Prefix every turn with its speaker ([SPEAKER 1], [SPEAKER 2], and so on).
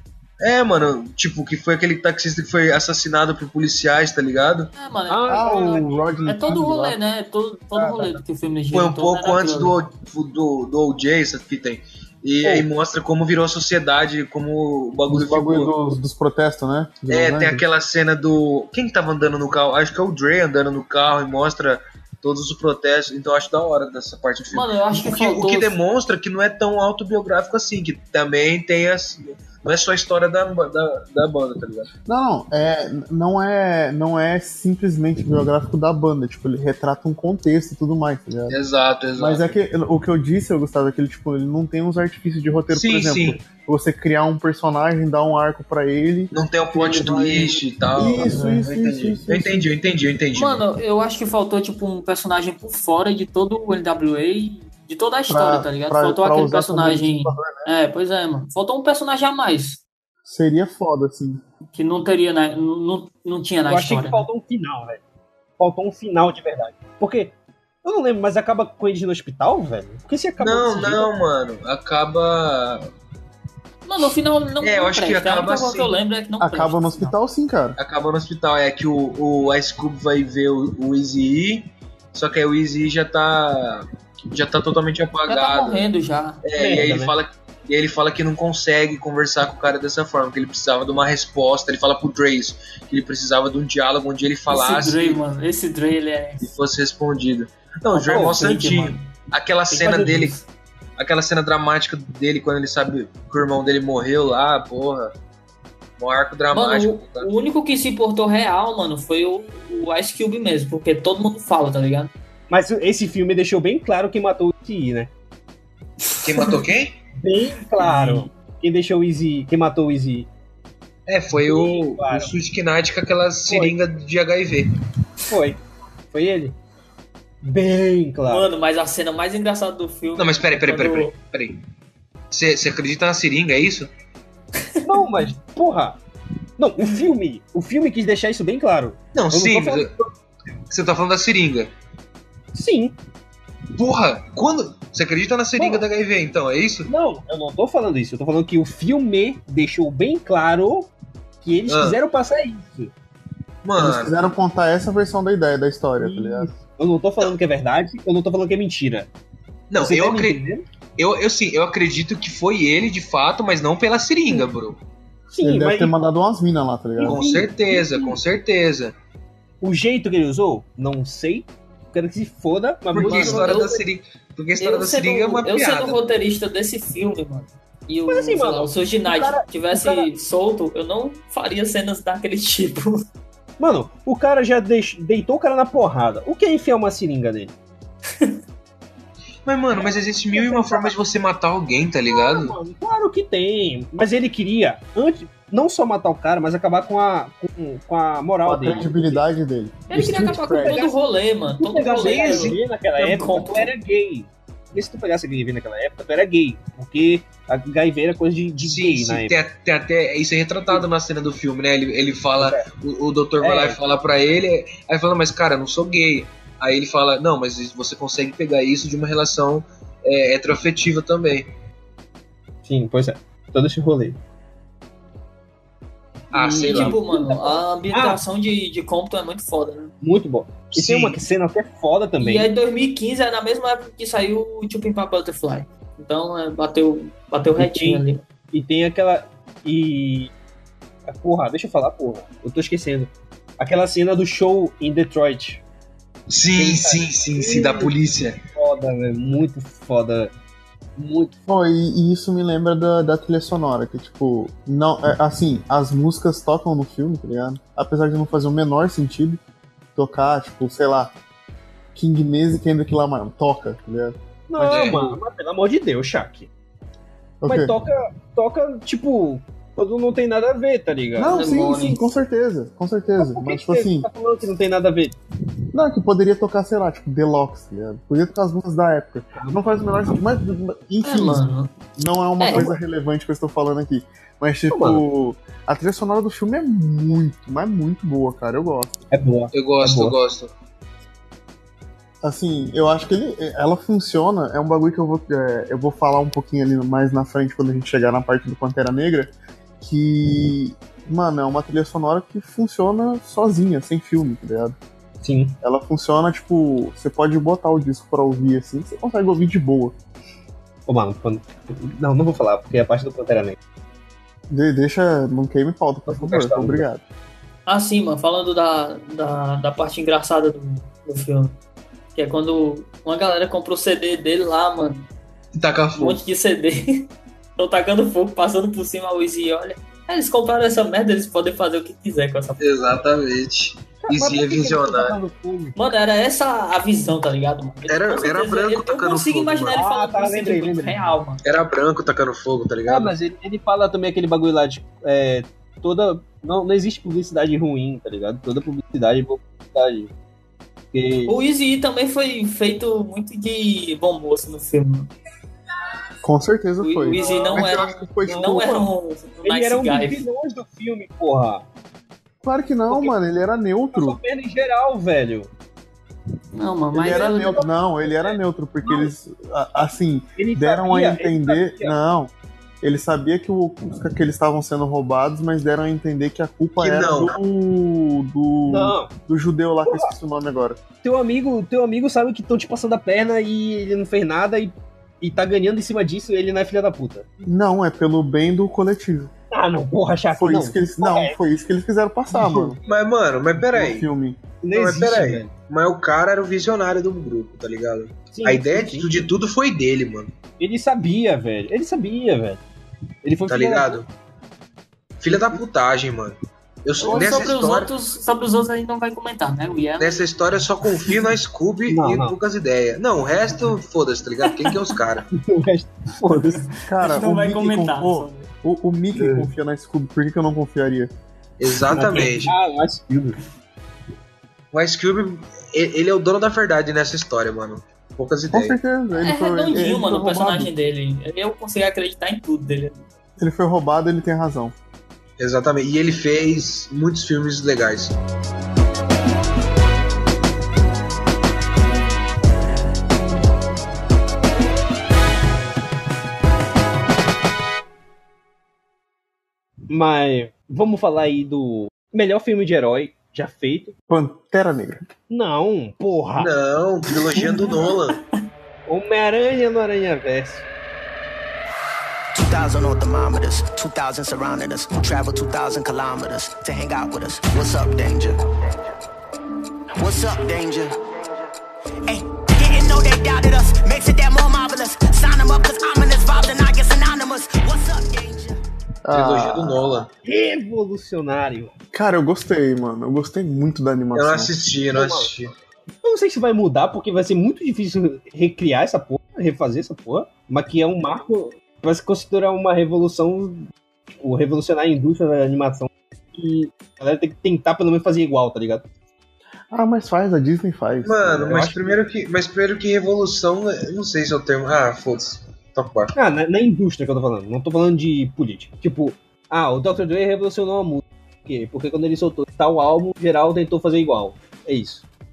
[SPEAKER 1] É, mano, tipo, que foi aquele taxista que foi assassinado por policiais, tá ligado?
[SPEAKER 2] É, mano.
[SPEAKER 3] Ah, o Rodney.
[SPEAKER 2] é todo o
[SPEAKER 3] King lá.
[SPEAKER 2] rolê, né? É todo, todo
[SPEAKER 3] Ah,
[SPEAKER 2] rolê que o filme gira
[SPEAKER 1] Foi um
[SPEAKER 2] em torno,
[SPEAKER 1] pouco
[SPEAKER 2] né,
[SPEAKER 1] antes
[SPEAKER 2] aquilo.
[SPEAKER 1] do, tipo, do, do OJ, essa fita aí. E aí mostra como virou a sociedade, como o bagulho
[SPEAKER 3] Os bagulho
[SPEAKER 1] ficou.
[SPEAKER 3] dos, dos protestos, né? De
[SPEAKER 1] Tipo, É,
[SPEAKER 3] Los
[SPEAKER 1] tem
[SPEAKER 3] Angeles.
[SPEAKER 1] aquela cena do. Quem que tava andando no carro? Acho que é o Dre andando no carro e mostra todos os protestos. Então eu acho da hora dessa parte do filme.
[SPEAKER 2] Mano, eu acho que
[SPEAKER 1] O que, o
[SPEAKER 2] faltou.
[SPEAKER 1] que demonstra que não é tão autobiográfico assim, que também tem as. Não é só a história da, da, da banda, tá ligado?
[SPEAKER 3] Não, não. É, não, é, não é simplesmente biográfico da banda. Tipo, ele retrata um contexto e tudo mais, tá ligado?
[SPEAKER 1] Exato, exato.
[SPEAKER 3] Mas é que o que eu disse, eu Gustavo, é que ele, tipo, ele não tem uns artifícios de roteiro,
[SPEAKER 1] sim,
[SPEAKER 3] por exemplo.
[SPEAKER 1] sim.
[SPEAKER 3] Você criar um personagem, dar um arco pra ele.
[SPEAKER 1] Não tem o plot
[SPEAKER 3] Ele vai-
[SPEAKER 1] twist e tal.
[SPEAKER 3] Isso,
[SPEAKER 4] Uhum.
[SPEAKER 1] Eu
[SPEAKER 3] isso,
[SPEAKER 1] entendi.
[SPEAKER 3] isso, isso,
[SPEAKER 1] Eu entendi, eu entendi, eu entendi.
[SPEAKER 2] Mano, eu acho que faltou, tipo, um personagem por fora de todo o NWA, e de toda a história, tá ligado?
[SPEAKER 3] pra-
[SPEAKER 2] faltou
[SPEAKER 3] pra
[SPEAKER 2] aquele
[SPEAKER 3] usar tipo, como
[SPEAKER 2] personagem.
[SPEAKER 3] limitador,
[SPEAKER 2] É, pois é, mano. Faltou um personagem a mais.
[SPEAKER 3] Seria foda, assim.
[SPEAKER 2] Que não teria na, não, não- não tinha na
[SPEAKER 4] Eu achei
[SPEAKER 2] história.
[SPEAKER 4] que faltou um final, velho. Faltou um final de verdade. Porque, eu não lembro, mas acaba com eles no hospital, velho? Por que se acabou
[SPEAKER 1] não,
[SPEAKER 4] desse jeito?
[SPEAKER 1] não, mano. Acaba.
[SPEAKER 2] Mano, no final não.
[SPEAKER 1] É, eu
[SPEAKER 2] não
[SPEAKER 1] acho que
[SPEAKER 2] presta.
[SPEAKER 1] acaba
[SPEAKER 2] a única coisa que eu
[SPEAKER 1] assim.
[SPEAKER 2] lembro é que não
[SPEAKER 3] Acaba
[SPEAKER 2] presta,
[SPEAKER 3] no
[SPEAKER 2] não.
[SPEAKER 3] hospital, sim, cara.
[SPEAKER 1] Acaba no hospital. É que o, o Ice Cube vai ver o, o Easy E, só que aí o Easy E já tá. Já tá totalmente
[SPEAKER 2] Já tá
[SPEAKER 1] apagado.
[SPEAKER 2] morrendo já.
[SPEAKER 1] É, e aí
[SPEAKER 4] Merda,
[SPEAKER 1] ele
[SPEAKER 4] né?
[SPEAKER 1] fala, e aí ele fala que não consegue conversar com o cara dessa forma, que ele precisava de uma resposta. Ele fala pro Dre isso, que ele precisava de um diálogo onde ele
[SPEAKER 2] Esse
[SPEAKER 1] falasse
[SPEAKER 2] Dre, mano. Esse Dre, ele é.
[SPEAKER 1] e fosse respondido. Não,
[SPEAKER 4] Tá
[SPEAKER 1] o Dre é mó
[SPEAKER 2] fake,
[SPEAKER 1] santinho.
[SPEAKER 2] mano.
[SPEAKER 1] Aquela
[SPEAKER 4] que
[SPEAKER 1] cena
[SPEAKER 4] fazer
[SPEAKER 1] dele,
[SPEAKER 4] isso.
[SPEAKER 1] aquela cena dramática dele quando ele sabe que o irmão dele morreu lá, porra. Um arco dramático.
[SPEAKER 2] Mano,
[SPEAKER 1] tá?
[SPEAKER 2] o, o único que se importou real, mano, foi o, o Ice Cube mesmo, porque todo mundo fala, tá ligado?
[SPEAKER 4] Mas esse filme deixou bem claro quem matou o Izzy, né?
[SPEAKER 1] Quem matou quem?
[SPEAKER 4] Bem claro. Quem deixou o Izzy, quem matou o Izzy.
[SPEAKER 1] É, foi o,
[SPEAKER 4] claro.
[SPEAKER 1] o Suzy Knight com aquela seringa de HIV.
[SPEAKER 4] Foi. Foi ele? Bem claro.
[SPEAKER 2] Mano, mas a cena mais engraçada do filme.
[SPEAKER 1] Tá. Não, mas peraí, peraí, peraí,
[SPEAKER 2] quando-
[SPEAKER 1] peraí. peraí. Você você acredita na seringa, é isso?
[SPEAKER 4] Não, mas, porra. Não, o filme. O filme quis deixar isso bem claro.
[SPEAKER 1] Não,
[SPEAKER 4] não
[SPEAKER 1] sim,
[SPEAKER 4] tô
[SPEAKER 1] mas eu- você tá falando da seringa.
[SPEAKER 4] Sim.
[SPEAKER 1] Porra, quando. Você acredita na seringa da HIV, então, é isso?
[SPEAKER 4] Não, eu não tô falando isso. Eu tô falando que o filme deixou bem claro que eles
[SPEAKER 1] Ah.
[SPEAKER 4] quiseram passar isso.
[SPEAKER 3] Eles quiseram contar essa versão da ideia, da história, tá ligado?
[SPEAKER 4] Eu não tô falando que é verdade, eu não tô falando que é mentira.
[SPEAKER 1] Não,
[SPEAKER 4] Você
[SPEAKER 1] eu
[SPEAKER 4] tá me
[SPEAKER 1] acredito. Eu, eu sim, eu acredito que foi ele de fato, mas não pela seringa, bro.
[SPEAKER 4] Sim,
[SPEAKER 3] Ele deve
[SPEAKER 4] mas
[SPEAKER 3] ter mandado umas minas lá, tá ligado?
[SPEAKER 1] Com certeza, com certeza.
[SPEAKER 4] o jeito que ele usou, não sei. Quero que se foda, mas
[SPEAKER 1] Porque a
[SPEAKER 4] mandou-
[SPEAKER 1] história
[SPEAKER 2] eu-
[SPEAKER 1] da seringa. Porque a história
[SPEAKER 2] Eu
[SPEAKER 1] da
[SPEAKER 2] sendo,
[SPEAKER 1] seringa é uma
[SPEAKER 2] eu sendo
[SPEAKER 1] piada.
[SPEAKER 2] roteirista desse filme, mano, e o,
[SPEAKER 4] Mas assim,
[SPEAKER 2] sei
[SPEAKER 4] mano,
[SPEAKER 2] lá, o Surge Knight
[SPEAKER 4] cara-
[SPEAKER 2] tivesse
[SPEAKER 4] o cara-
[SPEAKER 2] solto, eu não faria cenas daquele tipo.
[SPEAKER 4] Mano, o cara já deix- deitou o cara na porrada. O que é enfiar uma seringa nele?
[SPEAKER 1] Mas, mano, mas existe mil e uma formas de você matar alguém, tá ligado?
[SPEAKER 4] Mano, claro que tem. Mas ele queria, antes, não só matar o cara, mas acabar com a, com, com a
[SPEAKER 3] Com
[SPEAKER 4] moral
[SPEAKER 3] a
[SPEAKER 4] dele.
[SPEAKER 3] credibilidade dele.
[SPEAKER 2] Ele
[SPEAKER 3] Street
[SPEAKER 2] queria acabar com
[SPEAKER 3] cred.
[SPEAKER 2] todo o rolê, mano.
[SPEAKER 4] Tu
[SPEAKER 2] Todo o
[SPEAKER 4] pegasse
[SPEAKER 2] rolê.
[SPEAKER 4] a
[SPEAKER 2] era-
[SPEAKER 4] HIV naquela
[SPEAKER 2] Eu
[SPEAKER 4] época,
[SPEAKER 2] conto.
[SPEAKER 4] tu era gay. E se tu pegasse a HIV naquela época, tu era gay. Porque a HIV era coisa de, de
[SPEAKER 1] Sim,
[SPEAKER 4] gay
[SPEAKER 1] sim,
[SPEAKER 4] na época.
[SPEAKER 1] tem, a- tem até. Isso é retratado na cena do filme, né? Ele, ele fala, o, o doutor vai lá
[SPEAKER 4] É.
[SPEAKER 1] e fala pra ele, aí fala, mas cara, eu não sou gay. Aí ele fala, não, mas você consegue pegar isso de uma relação é, heteroafetiva também.
[SPEAKER 4] Sim, pois é. Todo esse rolê.
[SPEAKER 1] Ah,
[SPEAKER 2] e,
[SPEAKER 1] sei lá.
[SPEAKER 2] tipo, mano, a ambientação de, de Compton é muito foda, né?
[SPEAKER 4] Muito bom. E
[SPEAKER 1] Sim.
[SPEAKER 4] tem uma cena que é foda também.
[SPEAKER 2] E aí, 2015 é na mesma época que saiu o Chupin pra Butterfly. Então, é, bateu, bateu retinho ali.
[SPEAKER 4] E tem aquela. E. ah, Porra, deixa eu falar, porra. Eu tô esquecendo. Aquela cena do show em Detroit.
[SPEAKER 1] Sim, sim, sim, sim, da polícia.
[SPEAKER 4] Foda, velho. Muito foda. Muito.
[SPEAKER 3] Bom, e, e isso me lembra da, da trilha sonora, que tipo, não, é, assim, as músicas tocam no filme, tá ligado? Apesar de não fazer o menor sentido tocar, tipo, sei lá, King Music ainda que lá, mano, toca, tá ligado?
[SPEAKER 4] Não,
[SPEAKER 1] Mas é.
[SPEAKER 4] mano, mas pelo amor de Deus, Shaq.
[SPEAKER 3] O
[SPEAKER 4] Mas
[SPEAKER 3] quê?
[SPEAKER 4] toca, toca, tipo, quando não tem nada a ver, tá ligado?
[SPEAKER 3] Não,
[SPEAKER 4] Mas
[SPEAKER 3] sim,
[SPEAKER 1] Demônios.
[SPEAKER 3] sim, com certeza, com certeza.
[SPEAKER 4] por que
[SPEAKER 3] Mas,
[SPEAKER 4] que tá-
[SPEAKER 3] tipo
[SPEAKER 4] você
[SPEAKER 3] assim,
[SPEAKER 4] tá falando que não tem nada a ver?
[SPEAKER 3] não, que poderia tocar, sei lá, tipo, Deluxe, tá ligado? Poderia tocar as músicas da época. Não faz o menor sentido, mas, mas,
[SPEAKER 2] É,
[SPEAKER 3] enfim,
[SPEAKER 2] mano.
[SPEAKER 3] não é uma
[SPEAKER 2] É.
[SPEAKER 3] coisa relevante que eu estou falando aqui. Mas, tipo,
[SPEAKER 4] mano.
[SPEAKER 3] a trilha sonora do filme é muito, mas muito boa, cara, eu gosto.
[SPEAKER 4] É boa.
[SPEAKER 1] Eu gosto,
[SPEAKER 4] Tá
[SPEAKER 1] eu
[SPEAKER 4] bom.
[SPEAKER 1] gosto.
[SPEAKER 3] Assim, eu acho que ele, ela funciona. É um bagulho que eu vou, é, eu vou falar um pouquinho ali mais na frente quando a gente chegar na parte do Pantera Negra. Que, mano, é uma trilha sonora que funciona sozinha, sem filme, tá ligado?
[SPEAKER 4] Sim.
[SPEAKER 3] Ela funciona, tipo, você pode botar o disco pra ouvir assim, você consegue ouvir de boa.
[SPEAKER 4] Ô, mano, quando- não, não vou falar, porque é a parte do Pantera Negra.
[SPEAKER 3] De- deixa, não queime pauta, por favor.
[SPEAKER 4] gastar
[SPEAKER 3] Obrigado.
[SPEAKER 2] Ah, sim, mano. Falando da, da, da parte engraçada do, do filme. Que é quando uma galera compra o CD dele lá, mano.
[SPEAKER 1] Taca
[SPEAKER 2] Um
[SPEAKER 1] fogo.
[SPEAKER 2] monte de CD. Estão tacando fogo, passando por cima a Wizzy e olha. "Ah, Eles compraram essa merda, eles podem fazer o que quiser com essa
[SPEAKER 1] Exatamente.
[SPEAKER 4] Mas por que
[SPEAKER 1] Isso
[SPEAKER 4] que
[SPEAKER 1] é
[SPEAKER 4] ele tá
[SPEAKER 1] visionário.
[SPEAKER 4] tocando fogo?
[SPEAKER 2] Mano, era essa a visão, tá ligado, mano?
[SPEAKER 1] Era-
[SPEAKER 2] Com certeza,
[SPEAKER 1] era branco
[SPEAKER 2] eu, eu
[SPEAKER 1] tacando
[SPEAKER 2] consigo
[SPEAKER 1] fogo,
[SPEAKER 2] imaginar
[SPEAKER 4] mano.
[SPEAKER 2] ele
[SPEAKER 4] Ah,
[SPEAKER 2] falando
[SPEAKER 4] tá,
[SPEAKER 2] com
[SPEAKER 4] lembrei,
[SPEAKER 2] sentido
[SPEAKER 4] lembrei.
[SPEAKER 2] real, mano.
[SPEAKER 1] Era branco tacando fogo, tá
[SPEAKER 4] Ah,
[SPEAKER 1] ligado?
[SPEAKER 4] mas ele, ele fala também aquele bagulho lá de. é, toda. Não, não existe publicidade ruim, tá ligado? Toda publicidade é boa publicidade. Porque.
[SPEAKER 2] O Easy E também foi feito muito de bom moço no filme. mano.
[SPEAKER 3] Com certeza
[SPEAKER 2] O, o
[SPEAKER 3] foi.
[SPEAKER 2] Easy não
[SPEAKER 3] Mas eu
[SPEAKER 2] era,
[SPEAKER 3] acho que foi, tipo,
[SPEAKER 2] não era um
[SPEAKER 4] Ele
[SPEAKER 2] nice
[SPEAKER 4] era um dos
[SPEAKER 2] guy.
[SPEAKER 4] vilões do filme, porra.
[SPEAKER 3] Claro que não,
[SPEAKER 4] Porque-
[SPEAKER 3] mano, ele era
[SPEAKER 4] Passou
[SPEAKER 3] neutro.
[SPEAKER 4] perna em geral, velho.
[SPEAKER 2] Não, mano,
[SPEAKER 3] Ele
[SPEAKER 2] mas
[SPEAKER 3] era
[SPEAKER 2] eu-
[SPEAKER 3] neutro. Não, ele era neutro, porque
[SPEAKER 4] Não.
[SPEAKER 3] eles, a- assim,
[SPEAKER 4] Ele
[SPEAKER 3] deram
[SPEAKER 4] sabia,
[SPEAKER 3] a entender.
[SPEAKER 4] Ele sabia.
[SPEAKER 3] não. Ele sabia que, o, que eles estavam sendo roubados, mas deram a entender que a culpa
[SPEAKER 1] Que
[SPEAKER 3] era
[SPEAKER 1] não.
[SPEAKER 3] do. do.
[SPEAKER 4] Não,
[SPEAKER 3] do judeu lá que eu esqueci o nome agora.
[SPEAKER 4] teu amigo, teu amigo sabe que estão te passando a perna e ele não fez nada e, e tá ganhando em cima disso e ele não é filha da puta.
[SPEAKER 3] Não, é pelo bem do coletivo.
[SPEAKER 4] Ah, não, porra,
[SPEAKER 2] Tá,
[SPEAKER 4] Chaco,
[SPEAKER 3] foi
[SPEAKER 4] não.
[SPEAKER 3] isso que eles. Não, foi isso que eles quiseram passar, mano.
[SPEAKER 1] Mas, mano, mas
[SPEAKER 3] No
[SPEAKER 1] É. peraí.
[SPEAKER 3] filme.
[SPEAKER 4] Não
[SPEAKER 1] Não, mas
[SPEAKER 4] existe,
[SPEAKER 1] peraí.
[SPEAKER 4] velho.
[SPEAKER 1] Mas o cara era o visionário do grupo, tá ligado?
[SPEAKER 4] Sim,
[SPEAKER 1] A ideia é
[SPEAKER 4] sim,
[SPEAKER 1] de,
[SPEAKER 4] sim.
[SPEAKER 1] de tudo foi dele, mano,
[SPEAKER 4] Ele sabia, velho. Ele sabia, velho. Ele foi
[SPEAKER 1] tá
[SPEAKER 4] filha da
[SPEAKER 1] ligado? Filha da putagem, mano. Eu só-
[SPEAKER 2] Ou
[SPEAKER 1] nessa,
[SPEAKER 2] sobre, os
[SPEAKER 1] história,
[SPEAKER 2] outros, sobre os outros a gente não vai comentar, né? O Ian.
[SPEAKER 1] nessa história eu só confio na Scooby
[SPEAKER 4] Não,
[SPEAKER 1] e
[SPEAKER 4] não.
[SPEAKER 1] no Lucas Ideia. Não, o resto, foda-se, tá ligado? Quem que é os caras?
[SPEAKER 4] O resto, foda-se.
[SPEAKER 2] a
[SPEAKER 3] Cara,
[SPEAKER 2] gente não
[SPEAKER 3] o
[SPEAKER 2] vai
[SPEAKER 3] Mickey,
[SPEAKER 2] comentar.
[SPEAKER 3] con- ô,
[SPEAKER 2] sobre.
[SPEAKER 3] o, o Mickey confia na Scooby, por que, que eu não confiaria?
[SPEAKER 1] Exatamente.
[SPEAKER 4] Ah, mas filho.
[SPEAKER 1] O Ice Cube, e- ele é o dono da verdade nessa história, mano. Poucas
[SPEAKER 3] Com
[SPEAKER 1] ideias.
[SPEAKER 3] certeza. Ele
[SPEAKER 2] É
[SPEAKER 3] foi, ele, ele
[SPEAKER 2] redondinho, mano, o
[SPEAKER 3] foi roubado.
[SPEAKER 2] personagem dele. Eu consigo acreditar em tudo dele.
[SPEAKER 3] Ele foi roubado, ele tem razão.
[SPEAKER 1] Exatamente. E ele fez muitos filmes legais.
[SPEAKER 4] Mas vamos falar aí do melhor filme de herói já feito.
[SPEAKER 3] Pantera Negra.
[SPEAKER 4] Não, porra.
[SPEAKER 1] Não, trilogia do Nolan.
[SPEAKER 4] Homem-Aranha no Aranha Verso.
[SPEAKER 5] 2,000 on thermometers, 2,000 surrounding us. Travel 2,000 kilometers to hang out with us. What's up, danger? What's up, danger? Hey, didn't know they doubted us. Makes it that more marvelous. Sign them up, cause ominous vibes and I get synonymous. What's up, danger?
[SPEAKER 2] Ah.
[SPEAKER 1] Trilogia do Nolan.
[SPEAKER 4] Revolucionário.
[SPEAKER 3] Cara, eu gostei, mano. Eu gostei muito da
[SPEAKER 1] Eu
[SPEAKER 3] animação.
[SPEAKER 1] não assisti, eu não assisti.
[SPEAKER 4] Eu não sei se vai mudar, porque vai ser muito difícil recriar essa porra, refazer essa porra, mas que é um marco vai se considerar uma revolução, tipo, revolucionar a indústria da animação. E a galera tem que tentar pelo menos fazer igual, tá ligado?
[SPEAKER 3] Ah, mas faz, a Disney faz.
[SPEAKER 1] Mano,
[SPEAKER 3] Eu
[SPEAKER 1] mas
[SPEAKER 3] acho-
[SPEAKER 1] primeiro que, mas primeiro que revolução, eu não sei se é o termo. Ah, foda-se. Toca o barco.
[SPEAKER 4] Ah, na, na indústria que eu tô falando, não tô falando de política. Tipo, ah, o Dr. Dre revolucionou a música. Por quê? Porque quando ele soltou tal álbum, geral tentou fazer igual. É isso.